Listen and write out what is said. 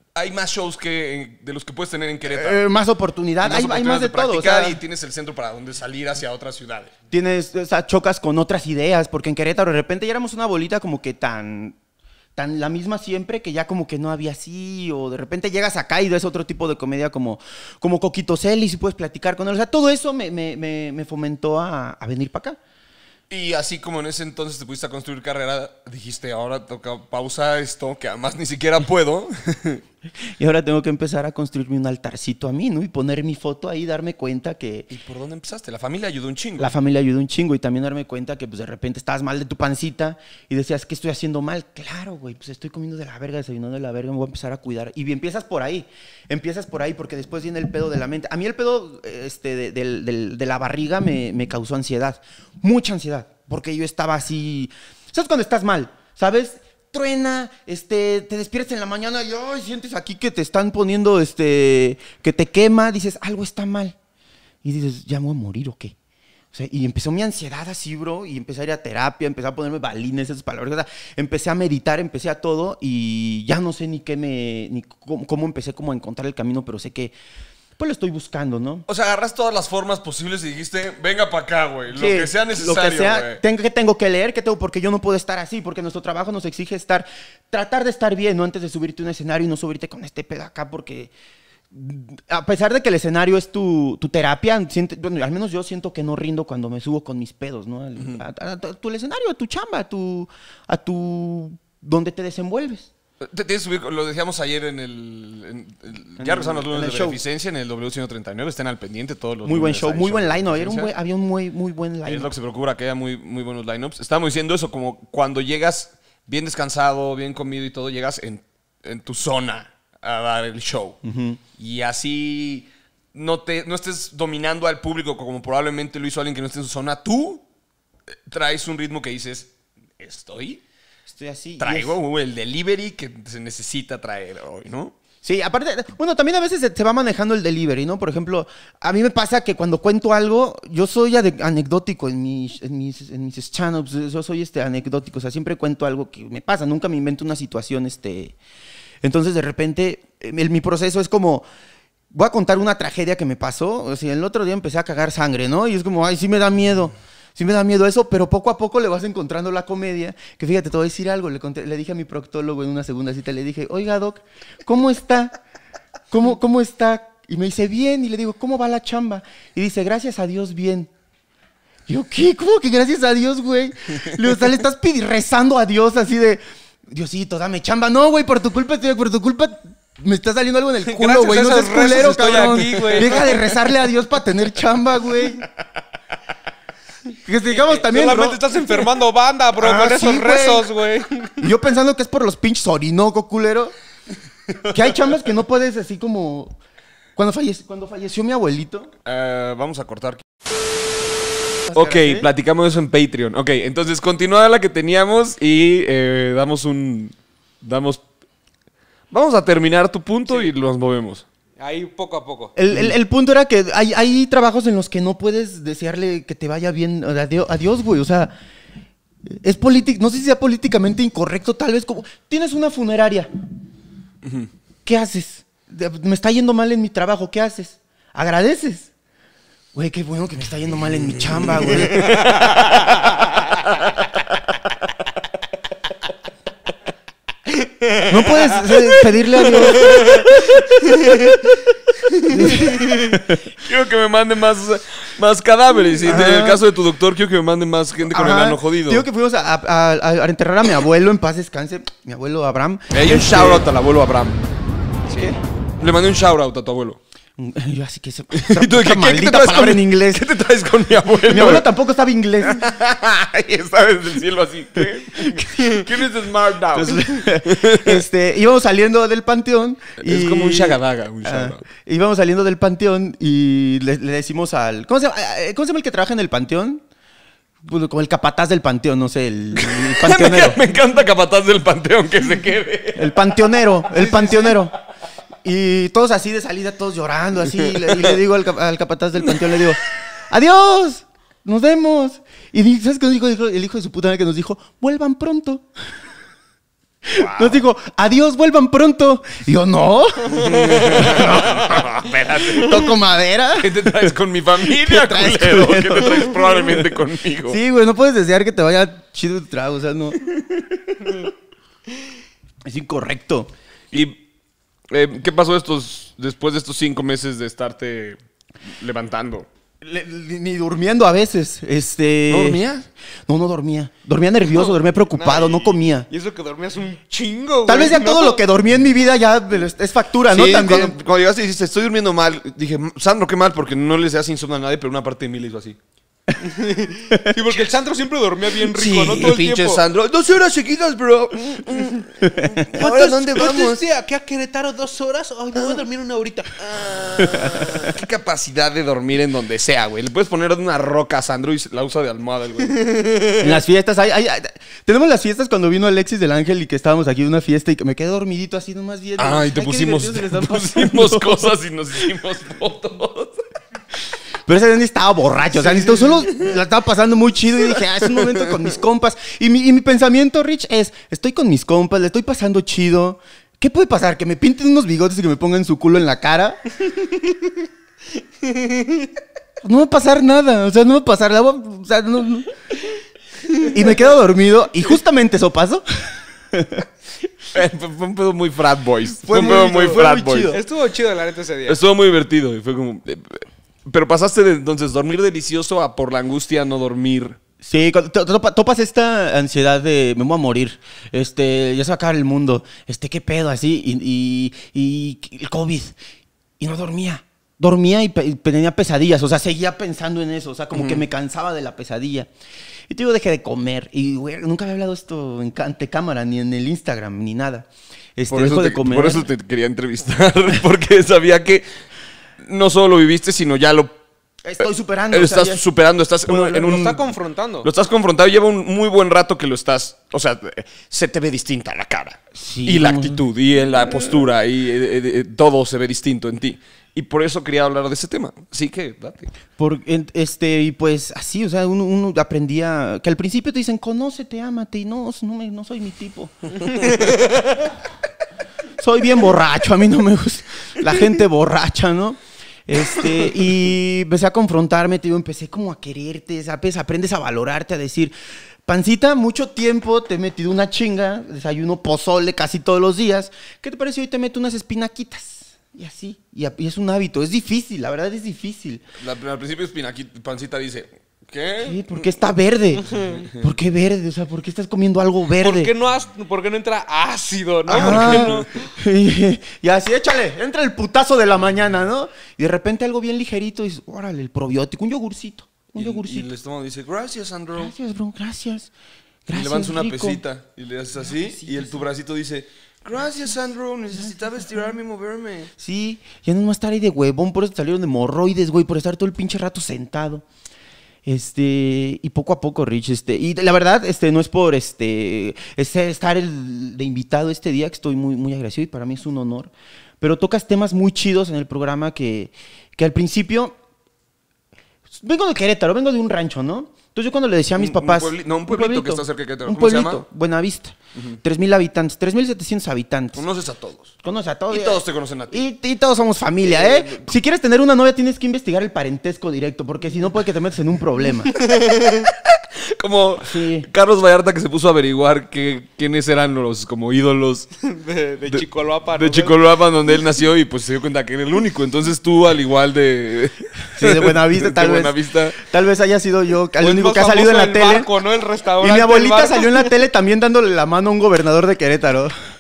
más shows que de los que puedes tener en Querétaro. Eh, más oportunidad, hay, hay más de todo. o sea, y tienes el centro para donde salir hacia otras ciudades. tienes, o sea, chocas con otras ideas, porque en Querétaro de repente ya éramos una bolita como que tan, tan la misma siempre que ya como que no había así, o de repente llegas acá y ves otro tipo de comedia como, como Coquito Celis y puedes platicar con él. O sea, todo eso me, me- me- me fomentó a, a venir para acá. Y así como en ese entonces te pudiste a construir carrera, dijiste, ahora toca pausa esto, que además ni siquiera puedo. Y ahora tengo que empezar a construirme un altarcito a mí, ¿no? Y poner mi foto ahí, darme cuenta que ¿Y por dónde empezaste? La familia ayudó un chingo. la familia ayudó un chingo y también darme cuenta que pues de repente estabas mal de tu pancita y decías, ¿qué estoy haciendo mal? Claro, güey, pues estoy comiendo de la verga, desayunando de la verga, me voy a empezar a cuidar. Y empiezas por ahí, empiezas por ahí porque después viene el pedo de la mente. A mí el pedo este, de, del- de la barriga me, me causó ansiedad, mucha ansiedad, porque yo estaba así, ¿sabes cuando estás mal? ¿Sabes? Truena, este, te despiertas en la mañana y sientes aquí que te están poniendo, este, que te quema, dices, algo está mal. Y dices, ¿ya me voy a morir o qué? O sea, y empezó mi ansiedad así, bro, y empecé a ir a terapia, empecé a ponerme balines, esas palabras, o empecé a meditar, empecé a todo, y ya no sé ni qué me, ni cómo, cómo empecé como a encontrar el camino, pero sé que, pues lo estoy buscando, ¿no? O sea, agarras todas las formas posibles y dijiste, venga para acá, güey. Lo Sí, que sea necesario, Lo que sea, tengo, que tengo que leer, que tengo, porque yo no puedo estar así, porque nuestro trabajo nos exige estar, tratar de estar bien, ¿no? Antes de subirte a un escenario y no subirte con este pedo acá, porque mm, a pesar de que el escenario es tu, tu terapia, siente- bueno, al menos yo siento que no rindo cuando me subo con mis pedos, ¿no? Al- a, a- a tu escenario, a tu chamba, a tu, a tu, donde te desenvuelves. Te tienes que subir, lo decíamos ayer en el. en ya regresaron los lunes de show. beneficencia en el W139. Estén al pendiente todos los Muy buen show, muy buen de line Era un había un muy, muy buen Es lo que se procura, que haya muy, muy buenos lineups. Estábamos diciendo eso, como cuando llegas bien descansado, bien comido y todo, llegas en, en tu zona a dar el show. Y así no, te, no estés dominando al público como probablemente lo hizo alguien que no esté en su zona. Tú eh, traes un ritmo que dices, estoy, Estoy así. y traigo el delivery que se necesita traer hoy, ¿no? Sí, aparte, bueno, también a veces se, se va manejando el delivery, ¿no? Por ejemplo, a mí me pasa que cuando cuento algo, yo soy anecdótico en mis, en mis, en mis stand-ups, yo soy este, anecdótico, o sea, siempre cuento algo que me pasa, nunca me invento una situación, este... Entonces, de repente, el- mi proceso es como, voy a contar una tragedia que me pasó, o sea, el otro día empecé a cagar sangre, ¿no? Y es como, ay, sí me da miedo. Sí me da miedo eso, pero poco a poco le vas encontrando la comedia. Que fíjate, te voy a decir algo. Le, conté- le dije a mi proctólogo en una segunda cita, le dije, oiga, doc, ¿cómo está? ¿Cómo, ¿Cómo está? Y me dice, bien. Y le digo, ¿cómo va la chamba? Y dice, gracias a Dios, bien. Y yo, ¿qué? ¿Cómo que gracias a Dios, güey? Le digo, o sea, le estás rezando a Dios así de, Diosito, dame chamba. No, güey, por tu culpa, estoy- por tu culpa me está saliendo algo en el culo, güey. No seas culero, cabrón. aquí. Deja de rezarle a Dios para tener chamba, güey. Que digamos también. Solamente estás enfermando banda, bro, Ah, con esos sí, rezos, güey. Y yo pensando que es por los pinches Orinoco, culero. Que hay chambas que no puedes así como. Cuando, fallece- cuando falleció mi abuelito. Eh, vamos a cortar. Ok, platicamos eso en Patreon. Ok, entonces continúa la que teníamos y eh, damos un. Damos. Vamos a terminar tu punto y nos movemos. Ahí poco a poco. El, el- el punto era que hay, hay trabajos en los que no puedes desearle que te vaya bien. Adiós, güey. O sea, es político. No sé si sea políticamente incorrecto, tal vez como. Tienes una funeraria. ¿Qué haces? Me está yendo mal en mi trabajo. ¿Qué haces? Agradeces. Güey, qué bueno que me está yendo mal en mi chamba, güey. No puedes pedirle a Dios. Quiero que me manden más, más cadáveres. Y en el caso de tu doctor, quiero que me manden más gente con el ano jodido. Digo que fuimos a, a- a- a enterrar a mi abuelo en paz descanse. Mi abuelo Abraham. Hay un shout out al abuelo Abraham. ¿Qué? Le mandé un shout out a tu abuelo. Yo así que se. ¿Y tú qué, qué- te traes con, en inglés. ¿Qué te traes con mi abuelo? Mi abuelo tampoco sabe inglés. y está desde el cielo así. ¿qué? ¿Quién es Smart Down? este, íbamos saliendo del panteón. Y, Es como un shagadaga, un íbamos saliendo del panteón y le, le decimos al. ¿cómo se, llama, Eh, ¿Cómo se llama el que trabaja en el panteón? Pues, Como el capataz del panteón, no sé, el, el panteonero. me encanta Capataz del Panteón que se quede. El panteonero, el panteonero. Y todos así de salida, todos llorando, así. Y le, y le digo al, cap- al capataz del panteón, le digo, adiós, nos vemos. Y ¿sabes qué nos dijo, Dijo el hijo de su puta madre que nos dijo? Vuelvan pronto. Nos dijo, adiós, vuelvan pronto. Y yo, no. Espérate. Toco madera. ¿Qué te traes con mi familia, ¿Qué traes, culero? ¿Qué te traes probablemente conmigo? Sí, güey, no puedes desear que te vaya chido tu trago, o sea, no. Es incorrecto. ¿Y eh, qué pasó estos, después de estos cinco meses de estarte levantando? Le- le- ni durmiendo a veces. Este. ¿No dormías? No, no dormía. Dormía nervioso, dormía preocupado, no, y- comía. Y eso que dormías un chingo, Tal güey, vez ya ¿no? todo lo que dormí en mi vida ya es factura, ¿no? También. Cuando, cuando llegaste y dijiste, estoy durmiendo mal, dije, Sandro, qué mal, porque no le seas insomnio a nadie, pero una parte de mí le hizo así. Sí, porque el Sandro siempre dormía bien rico, Sí, ¿no? Todo el pinche tiempo. Sandro. Dos horas seguidas, bro. Mm, mm. ¿Ahora dónde vamos? Aquí a Querétaro dos horas. Ay, me voy a dormir una horita. Qué capacidad de dormir en donde sea, güey. Le puedes poner una roca a Sandro y la usa de almohada, el güey. En las fiestas, hay, hay- hay- tenemos las fiestas cuando vino Alexis del Ángel y que estábamos aquí en una fiesta y que me quedé dormidito así nomás viendo. Ay, te qué pusimos, te pusimos cosas y nos hicimos fotos. Pero ese día ni estaba borracho, o sea, ni estaba- solo la estaba pasando muy chido y dije, ah, es un momento con mis compas. Y mi, y mi pensamiento, Rich, es, estoy con mis compas, le estoy pasando chido. ¿Qué puede pasar? ¿Que me pinten unos bigotes y que me pongan su culo en la cara? No va a pasar nada, o sea, no va a pasar nada. O sea, no, no. Y me quedo dormido y justamente eso pasó. Fue fue un pedo muy frat boys. Fue, Fue un muy- pedo muy fue frat muy boys. chido. Estuvo chido la neta ese día. Estuvo muy divertido y fue como... Pero pasaste de entonces dormir delicioso a por la angustia no dormir. Sí, topas esta ansiedad de me voy a morir, este, ya se va a acabar el mundo, este, qué pedo, así, y, y, y el COVID. Y no dormía. Dormía y, pe- y tenía pesadillas, o sea, seguía pensando en eso, o sea, como que me cansaba de la pesadilla. Y te digo, dejé de comer. Y, güey, nunca había hablado esto en ante cámara, ni en el Instagram, ni nada. Este, Por eso, te, de comer. por eso te quería entrevistar, porque sabía que no solo lo viviste, sino ya lo Estoy superando. o sea, estás ya- superando, estás en Lo un... está confrontando. Lo estás confrontando, lleva un muy buen rato que lo estás, o sea, se te ve distinta la cara. Sí, y la actitud, y en la postura, y eh, eh, eh, todo se ve distinto en ti. Y por eso quería hablar de ese tema. Así que, date. Por, este, y pues así, o sea, uno, uno aprendía, que al principio te dicen, conócete, ámate, y no, no, me- no soy mi tipo. soy bien borracho, a mí no me gusta la gente borracha, ¿no? Este, y empecé a confrontarme, te digo, empecé como a quererte. Aprendes a valorarte, a decir, pancita, mucho tiempo te he metido una chinga, desayuno pozole casi todos los días, ¿qué te parece hoy te meto unas espinaquitas? Y así, y, es un hábito, es difícil, la verdad es difícil. al principio Pancita dice, ¿qué? Sí, ¿por qué está verde? ¿Por qué verde? O sea, ¿por qué estás comiendo algo verde? ¿Por qué no, has- por qué no entra ácido, no? ¿Por qué no? Y, y así, échale, entra el putazo de la mañana, ¿no? Y de repente algo bien ligerito y dices, órale, el probiótico, un yogurcito, un Y, y yogurcito. el estómago dice, gracias, Sandro. Gracias, bro, gracias. Y Gracias, levantas una rico. pesita y le haces así, y el, tu bracito dice, gracias, Sandro, necesitaba estirarme y moverme. Sí, ya no más estar ahí de huevón, por eso salieron de hemorroides, güey, por estar todo el pinche rato sentado. Este, y poco a poco, Rich, este, y la verdad, este, no es por, este, es estar el, de invitado este día, que estoy muy, muy agradecido y para mí es un honor, pero tocas temas muy chidos en el programa que, que al principio, vengo de Querétaro, vengo de un rancho, ¿no? Entonces yo cuando le decía a mis Un- un papás... puebli- no, un pueblito que está cerca de Querétaro. Un ¿Cómo se pueblito, llama? Buenavista, tres mil habitantes, 3.700 habitantes. Conoces a todos. Conoce a todos. Y todos te conocen a ti. Y, y todos somos familia, ¿eh? Si quieres tener una novia, tienes que investigar el parentesco directo, porque si no, puede que te metas en un problema. Como Sí. Carlos Vallarta que se puso a averiguar que, quiénes eran los como ídolos De, de Chicoloapa, de ¿no? Chicoloapan donde él nació y pues se dio cuenta que era el único. Entonces tú al igual de... Sí, de Buenavista, de tal vez. Buenavista. Tal vez haya sido yo el Pues único que ha salido en la tele. barco, ¿no? El restaurante y mi El abuelita salió en la tele también dándole la mano a un gobernador de Querétaro.